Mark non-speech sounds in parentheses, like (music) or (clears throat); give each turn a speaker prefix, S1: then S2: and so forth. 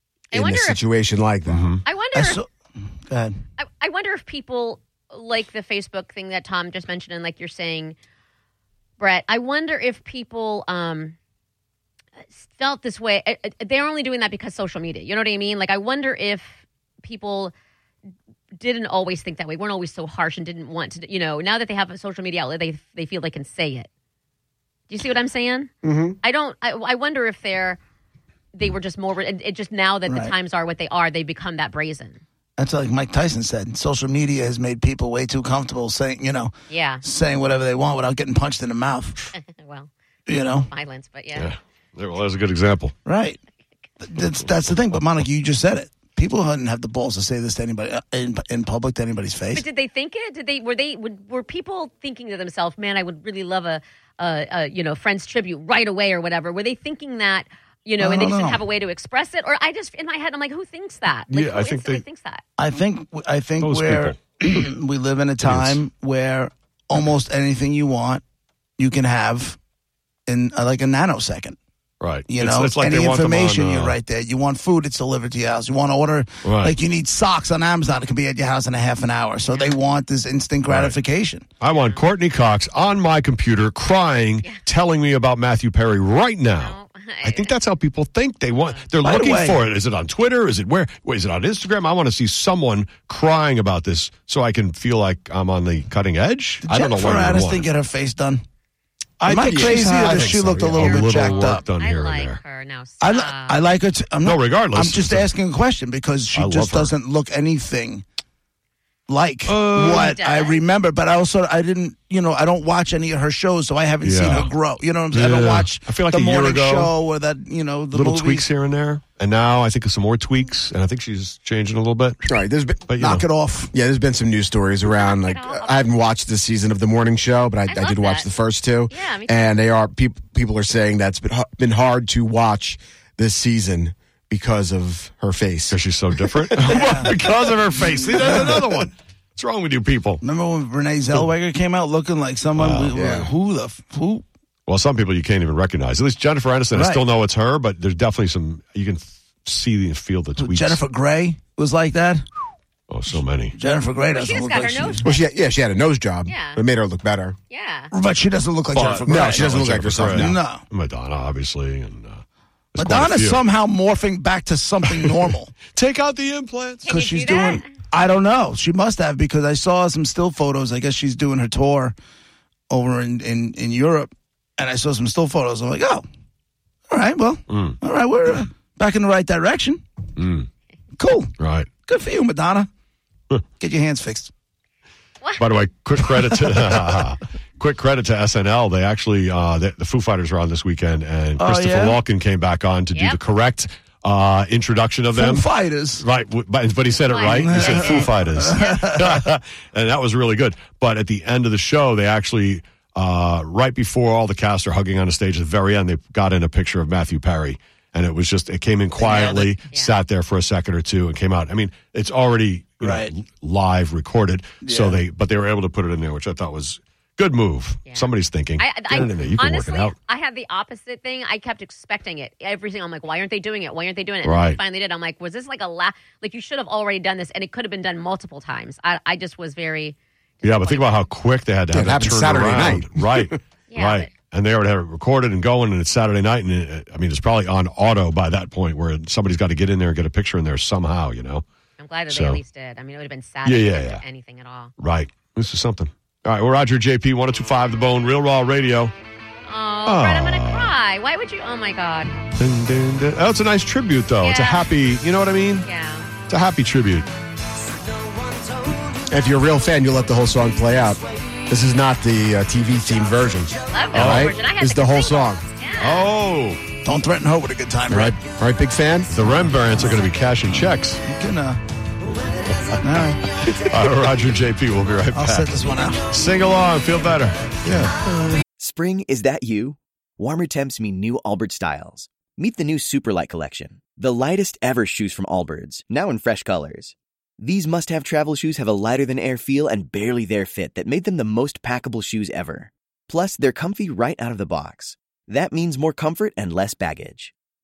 S1: I
S2: in a
S1: wonder if-
S2: situation like that.
S3: Mm-hmm.
S1: I wonder.
S4: I
S1: if
S4: saw- Go ahead.
S1: I, I wonder if people like the Facebook thing that Tom just mentioned, and like you're saying, Brett. I wonder if people um, felt this way. I- I- They're only doing that because social media. You know what I mean? Like, I wonder if people didn't always think that way. weren't always so harsh and didn't want to. You know, now that they have a social media outlet, they they feel they can say it. Do you see what I'm saying? Mm-hmm. I don't. I, I wonder if they're they were just more. It, it just now that the
S4: Right.
S1: times are what they are, they become that brazen.
S4: That's like Mike Tyson said. Social media has made people way too comfortable saying, you know,
S1: Yeah.
S4: saying whatever they want without getting punched in the mouth.
S1: (laughs) well,
S4: You know,
S1: violence, but yeah.
S3: Yeah. There- Well, there's a good example.
S4: right? That's that's the thing. But Monica, you just said it. People didn't have the balls to say this to anybody uh, in in public to anybody's face.
S1: But did they think it? Did they were they would, were people thinking to themselves, "Man, I would really love a, a, a you know Friends tribute right away or whatever"? Were they thinking that you know,
S4: I
S1: and they
S4: don't
S1: just didn't
S4: know.
S1: have a way to express it? Or I just in my head, I'm like, who thinks that? Like,
S3: Yeah,
S1: who
S3: I think
S1: instantly
S3: they-
S1: thinks that.
S4: I think I think
S3: Those
S4: where (clears throat) we live in a time where almost anything you want you can have in uh, like a nanosecond.
S3: Right.
S4: You
S3: It's-
S4: know,
S3: it's like
S4: any
S3: they want them on,
S4: information
S3: uh,
S4: you're right there. You want food, it's delivered to your house. You want to order
S3: Right.
S4: like you need socks on Amazon, it can be at your house in a half an hour. So they want this instant gratification.
S3: I want Courtney Cox on my computer crying, telling me about Matthew Perry right now. I
S1: Oh, (laughs)
S3: think that's how people think they want. They're
S4: By the
S3: looking
S4: way-
S3: for it. Is it on Twitter? Is it where? wait, Is it on Instagram? I want to see someone crying about this so I can feel like I'm on the cutting edge. I don't know
S4: Jennifer
S3: what I
S4: Aniston
S3: want.
S4: get her face done.
S3: I
S4: Am I
S3: think she's
S4: crazy
S3: hot.
S4: or
S3: I
S4: does
S3: think
S4: she
S3: so,
S4: looked a
S3: yeah.
S4: little
S3: a
S4: bit
S3: little
S4: jacked
S3: work
S4: up?
S3: done
S1: I
S3: here
S1: like
S3: and there.
S1: her now.
S4: I, li-
S1: stop.
S4: I like her. T- I'm
S3: Ah. No,
S4: not,
S3: regardless,
S4: I'm just
S3: it's a-
S4: asking a question because she
S3: I love
S4: just
S3: her.
S4: doesn't look anything like
S3: Uh,
S4: what
S1: She
S4: I
S1: does.
S4: remember. But I also I didn't, you know, I don't watch any of her shows, so I haven't seen
S3: Yeah.
S4: her grow. You know, what I'm saying? I don't
S3: Yeah.
S4: watch
S3: I feel like
S4: the
S3: a year
S4: morning
S3: ago,
S4: show or that, you know, the
S3: little
S4: movies.
S3: tweaks here and there, and now I think of some more tweaks, and I think she's changing a little bit.
S2: Right. There's been,
S3: But you
S4: Knock
S3: know,
S4: it off.
S2: yeah, there's been some news stories around. Like,
S1: off.
S2: I haven't watched this season of The Morning Show, but I, I,
S1: love
S2: did watch
S1: that.
S2: the first two.
S1: Yeah, me too.
S2: and they are peop people are saying that's been, h- been hard to watch this season because of her face.
S3: because she's
S4: (laughs)
S3: so different (laughs) because of her face. See, there's another one. What's wrong with you people?
S4: Remember when Renee Zellweger came out looking like someone? we were
S2: yeah.
S4: like, who the f- who?
S3: Well, some people you can't even recognize. At least Jennifer Aniston, I
S4: Right.
S3: still know it's her, but there's definitely some you can see and feel the tweets.
S4: Jennifer Grey was like that.
S3: oh, so many.
S4: Jennifer Grey doesn't
S1: she just
S4: look
S1: got
S4: like
S1: her
S4: she-
S1: nose.
S2: Well, she had, yeah, she had a nose job.
S1: Yeah.
S2: but It made her look better.
S1: Yeah.
S4: but she doesn't look like
S3: But-
S4: Jennifer Grey.
S2: No, she doesn't look like herself.
S3: Grey.
S2: No.
S4: No.
S3: Madonna, obviously, and uh, there's quite a
S4: Madonna's
S3: few.
S4: somehow morphing back to
S2: (laughs)
S4: something normal.
S3: take out the implants.
S1: Can you
S4: because she's
S1: do that?
S4: doing. I don't know. She must have because I saw some still photos. I guess she's doing her tour over in in, in Europe, and I saw some still photos. I'm like, oh, all right, well,
S2: Mm.
S4: all right, we're uh, back in the right direction. Cool,
S3: Right.
S4: good for you, Madonna. Get your hands fixed.
S3: By the way, quick credit to (laughs) quick credit to SNL. They actually uh, the, the Foo Fighters were on this weekend, and
S4: Oh,
S3: Christopher
S4: yeah?
S3: Walken came back on to do
S1: Yep.
S3: the correct uh, introduction of them.
S4: Foo Fighters.
S3: Right, w- but, but he said it right. He (laughs)
S1: (laughs)
S3: said Foo Fighters, and that was really good. But at the end of the show, they actually uh, right before all the cast are hugging on the stage at the very end, they got in a picture of Matthew Perry. And it was just, it came in quietly,
S1: Yeah.
S3: sat there for a second or two, and came out. I mean, it's already you know,
S4: Right.
S3: l- live recorded. So
S4: Yeah.
S3: they, but they were able to put it in there, which I thought was good move.
S1: Yeah.
S3: Somebody's thinking,
S1: I,
S3: get
S1: I,
S3: it in there. You can
S1: honestly,
S3: work it out.
S1: I had the opposite thing. I kept expecting it. Everything. I'm like, why aren't they doing it? Why aren't they doing it? And then
S3: Right.
S1: they finally did. I'm like, was this like a la- like you should have already done this, and it could have been done multiple times. I, I just was very.
S3: Yeah, but think about how quick they had to
S2: Yeah,
S3: have
S2: it
S3: that
S2: happened
S3: turned around.
S2: Saturday
S3: (laughs) Right.
S1: (laughs) Yeah,
S3: right. And they already had it recorded and going, and it's Saturday night, and it, I mean, it's probably on auto by that point where somebody's got to get in there and get a picture in there somehow, you know?
S1: I'm glad that
S3: So-
S1: they at least did. I mean, it would have been sad.
S3: Yeah,
S1: if they
S3: yeah,
S1: didn't
S3: yeah.
S1: do Anything at all.
S3: Right. This is something. All right, we're Roger JP, 1025 The Bone, Real Raw Radio.
S1: Oh, Brett, I'm gonna cry. Why would you? Oh my God.
S3: Dun, dun, dun. Oh, it's a nice tribute, though. It's a
S1: Yeah.
S3: happy, you know what I mean?
S1: Yeah.
S3: It's a happy tribute.
S2: If you're a real fan, you'll let the whole song play out. This is not the uh, TV themed version.
S1: Love that
S2: All right.
S1: version. I had
S2: It's the whole
S1: single.
S2: song.
S1: Yeah.
S3: Oh,
S4: Don't threaten her with a good time,
S2: All right,
S4: right?
S2: all right, big fan.
S3: the Rembrandts are going to be cashing checks.
S4: You can, uh, all right.
S3: All right, Roger JP, we'll be right
S4: I'll set
S3: back.
S4: this one out.
S3: Sing along, feel better.
S5: Spring, is that you? Warmer temps mean new Allbirds styles. Meet the new Superlight collection, the lightest ever shoes from Allbirds, now in fresh colors. These must have travel shoes have a lighter than air feel and barely their fit that made them the most packable shoes ever. Plus, they're comfy right out of the box. That means more comfort and less baggage.